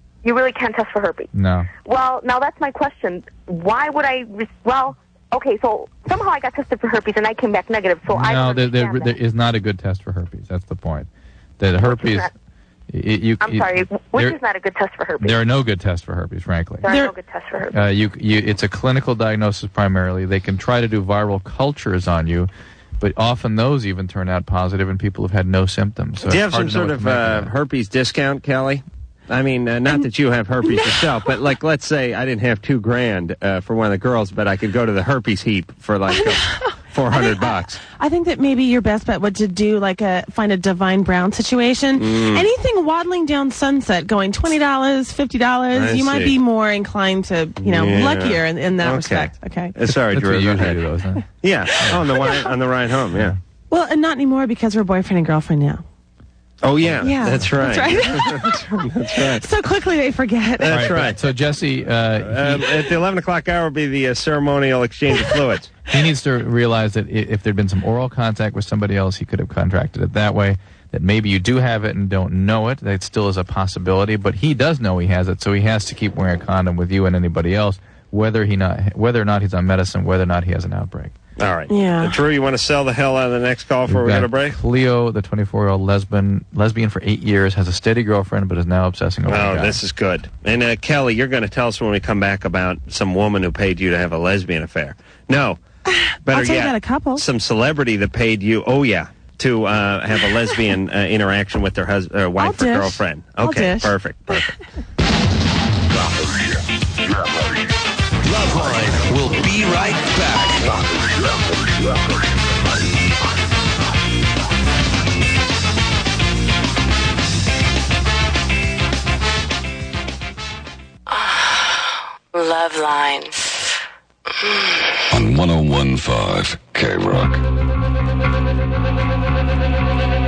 You really can't test for herpes. No. Well, now that's my question. Why would I? Re- well, okay, so somehow I got tested for herpes and I came back negative. So Oh, I no, don't there, there, understand there that. is not a good test for herpes. That's the point. That herpes. that? It, you, I'm it- sorry, which there, is not a good test for herpes. There are no good tests for herpes, frankly. There are there- no good tests for herpes. Uh, you, you, it's a clinical diagnosis primarily. They can try to do viral cultures on you, but often those even turn out positive, and people have had no symptoms. So Do you have it's some hard to know sort what of to make uh, that. herpes discount, Kelly? I mean, uh, not that you have herpes yourself, but like, let's say I didn't have two grand uh, for one of the girls, but I could go to the herpes heap for like uh, four hundred bucks. I think that maybe your best bet would to do like a find a Divine Brown situation. Mm. Anything waddling down Sunset, going twenty dollars, I fifty dollars. You might see. be more inclined to you know Yeah. luckier in, in that Okay. respect. Okay. Uh, sorry, That's Drew. what go you usually ahead. do, though, isn't it? Yeah, Oh, on the wi- on the ride home. Yeah. Well, and not anymore because we're boyfriend and girlfriend now. Oh yeah, Yeah, that's right. That's right. So quickly they forget. That's but- right. So Jesse, uh, Um, at the eleven o'clock hour will be the uh, ceremonial exchange of fluids. he needs to realize that i- if there'd been some oral contact with somebody else, he could have contracted it that way. That maybe you do have it and don't know it. That still is a possibility, but he does know he has it, so he has to keep wearing a condom with you and anybody else, whether he not whether or not he's on medicine, whether or not he has an outbreak. All right. Yeah. Uh, Drew, you want to sell the hell out of the next call before we We've go to got break? Cleo, the 24-year-old lesbian, lesbian for eight years, has a steady girlfriend, but is now obsessing over. Oh, a guy. this is good. And uh, Kelly, you're going to tell us when we come back about some woman who paid you to have a lesbian affair. No, better I'll tell you yet, about a couple. Some celebrity that paid you. Oh yeah, to uh, have a lesbian uh, interaction with their husband, uh, wife, or dish. girlfriend. I'll Okay, dish. perfect, perfect. Loveline will be right back. Love line. on 1015 K Rock.